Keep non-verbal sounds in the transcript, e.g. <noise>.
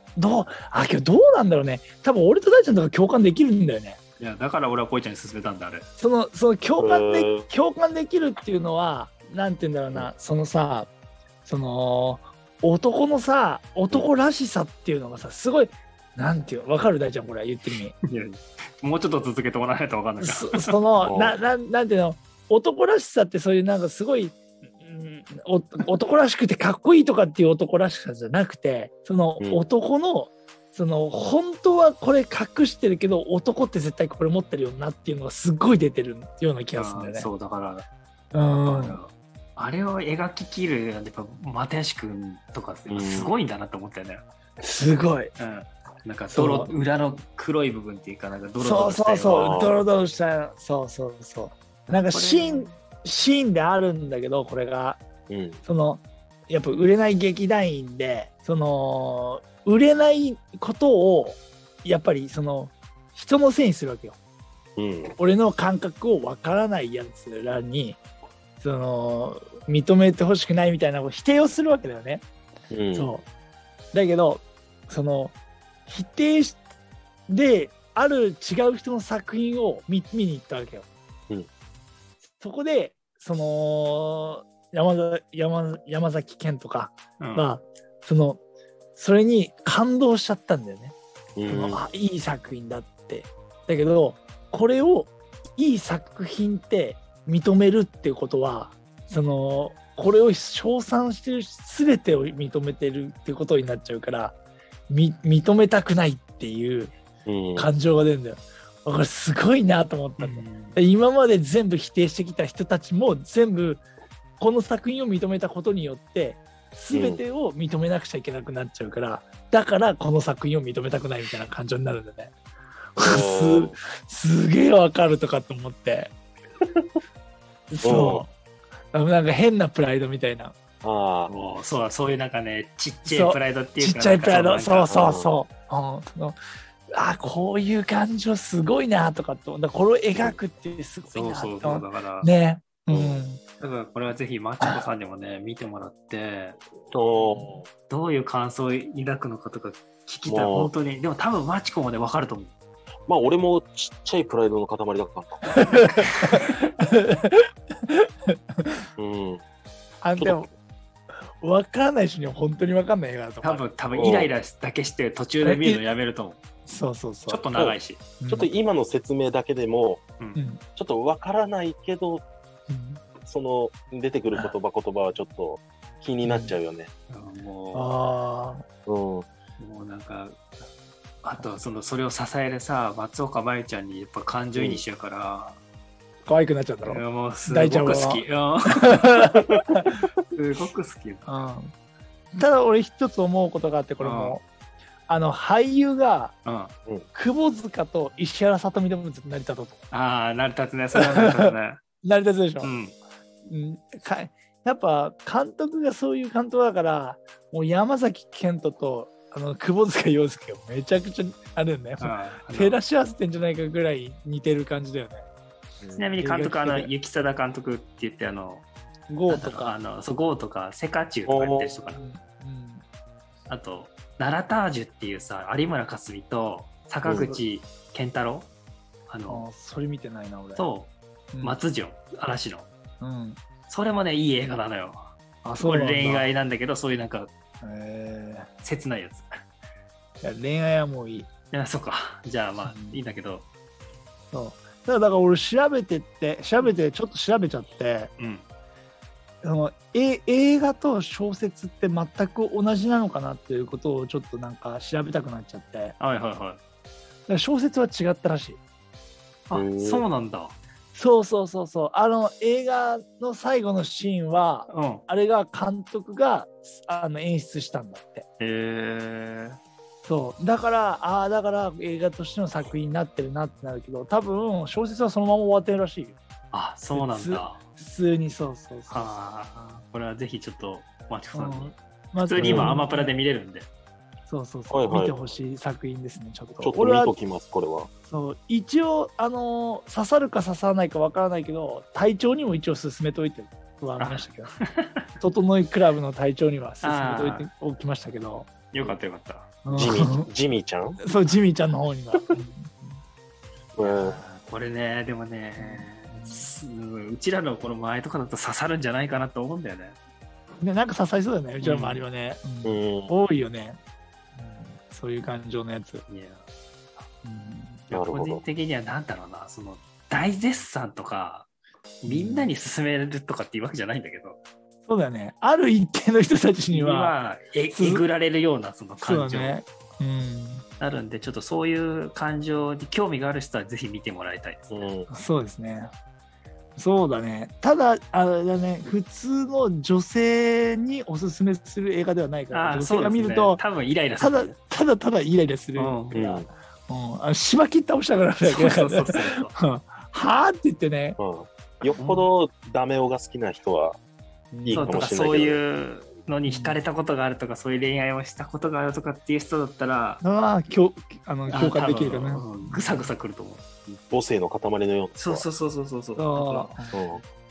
どうあ今日どうなんだろうね多分俺と大ちゃんとか共感できるんだよねいや、だから俺はこいちゃんに勧めたんだ、あれ。そのその共感で、へー共感できるっていうのはなんて言うんだろうな、そのさその男のさ男らしさっていうのがさすごいなんていうわかる大ちゃんこれ言ってみいやもうちょっと続けてもらわないと分かんないかそその <laughs> おなななんていうの男らしさってそういうなんかすごい、うんお男らしくてかっこいいとかっていう男らしさじゃなくてそのうん男の、その本当はこれ隠してるけど男って絶対これ持ってるよなっていうのがすごい出てるような気ら。がするんだよね。そう、だから、うん、あれを描ききる、やっぱ、又吉君とか、すごいんだなと思ったよね。すごい。うん。なんかそう泥、裏の黒い部分っていうか、なんか泥そうそうようそなう、ドロドロした、そうそうそう。なんかシーン、シーンであるんだけど、これが、うん。その、やっぱ売れない劇団員で、その、売れないことを、やっぱりその、人のせいにするわけよ。うん。俺の感覚をわからないやつらに、その、認めてほしくないみたいなこう否定をするわけだよね。うん。そう。だけど、その、否定し、で、ある違う人の作品を見見に行ったわけよ。うんそこで、その、山ざ山山崎賢とかうんが、その、それに感動しちゃったんだよね。うん。そのあいい作品だって。だけど、これをいい作品って認めるっていうことは、その、これを称賛してる全てを認めてるっていうことになっちゃうから、み認めたくないっていううん。感情が出るんだよ。あこれすごいなと思ったうんだよ。んで今まで全部否定してきた人たちも全部この作品を認めたことによって全てを認めなくちゃいけなくなっちゃうから、だからこの作品を認めたくないみたいな感情になるんだね。おー <laughs> すすげえわかるとかと思って <laughs> そうなんか変なプライドみたいなああ。もうそうそういうなんかねちっちゃそういプライドっていちうっかちゃいプライドなそんうかそうそう、うん、そのあこういう感情すごいなとかって思うだからこれを描くってすごいそうなとそ思うっそうてだから、ねううんだからこれはぜひマチコさんにもね見てもらっておーどういう感想を抱くのかとか聞きたいもう本当にでも多分マチコもね分かると思うまあ、俺もちっちゃいプライドの塊だった。うん。あでも分かんないしね本当に分かんない映画だと多思う分多分イライラだけして途中で見るのやめると思うそうそうそうちょっと長いしうんちょっと今の説明だけでも、うんうんちょっとわからないけど、うんその出てくる言葉言葉はちょっと気になっちゃうよね。もあうん。うもうなんかあとそのそれを支えるさ松岡茉優ちゃんにやっぱ感情移入しちゃうから、あ可愛くなっちゃったろいやもうすご大ちゃんはく好きうん <laughs> すごく好きうんただ俺一つ思うことがあってこれもあの俳優がうん、あ窪塚と石原さとみでもずっと成り立とうとあー成り立つねそれは成り立つね成り立つでしょう、んうん、かやっぱ監督がそういう監督だからもう山崎賢人とあの窪塚洋介がめちゃくちゃあるよねあー <laughs> 照らし合わせてんじゃないかぐらい似てる感じだよねちなみに監督あの雪貞監督って言ってあのゴーとなんだろうかあのそうゴーとかセカチュウとかやってる人かなうんあとナラタージュっていうさ有村架純と坂口健太郎あのあそれ見てないな俺とうん松潤嵐のうんそれもねいい映画なのよあそこうなれんだ恋愛なんだけどそういうなんかえ切ないやつーいや恋愛はもういいいやそっかじゃあまあうんいいんだけどそうただだから俺調べてって調べてちょっと調べちゃってうんそのえ映画と小説って全く同じなのかなっていうことをちょっとなんか調べたくなっちゃってだかはいはいはいら小説は違ったらしいあ、へーそうなんだ。そうそうそうそうあの映画の最後のシーンはうん。へあれが監督があの演出したんだってえ。そうだからああだから映画としての作品になってるなってなるけど多分小説はそのまま終わってるらしいよあそうなんだ。は普通にそうそうそうあ。これはぜひちょっとマチコさんうんに。ま普ず通に今アマプラで見れるんで。そうそうそう、はいはい見てほしい作品ですねちょっとちょっと俺見はときます、これは。そう一応あのー刺さるか刺さらないかわからないけど体調にも一応勧めといてはありましたけ <laughs> ど整いクラブの体調には勧めといておきましたけどよかったよかった。うんジミー、ジミーちゃん、そうジミーちゃんの方にはえーこれね、でもね、すうちらのこの前とかだと刺さるんじゃないかなと思うんだよね。ねなんか刺さりそうだよねうちの周りはね、ううんん、な多いよね、うんそういう感情のやつ、いやうん個るほ人ど。的にはなんだろうな、その大絶賛とか、みんなに勧めるとかっていうわけじゃないんだけど、そうだよねある一定の人たちには今ええぐられるようなそのそうだ感情ねうんあるんで、ちょっとそういう感情に興味がある人はぜひ見てもらいたいですうね。ん、そうですね。そうだね。ただ、あれだね、普通の女性におすすめする映画ではないから、ああ、女そ性うがで見すねると、多分イライラすたる。だただただイライラするから、うんうんうんあのしばき倒したからそうだけそうだかそうら、そうね、はあって言ってね、うん。よっぽどダメ男が好きな人は、いいそかうともかしれなそいけどういうのに惹かれたことがあるとか、そういう恋愛をしたことがあるとかっていう人だったら、ああ共あのあ共感できるか多な。分うんぐさぐさくると思う。母性の塊のような人そうは。そうそうそうそうそう。そ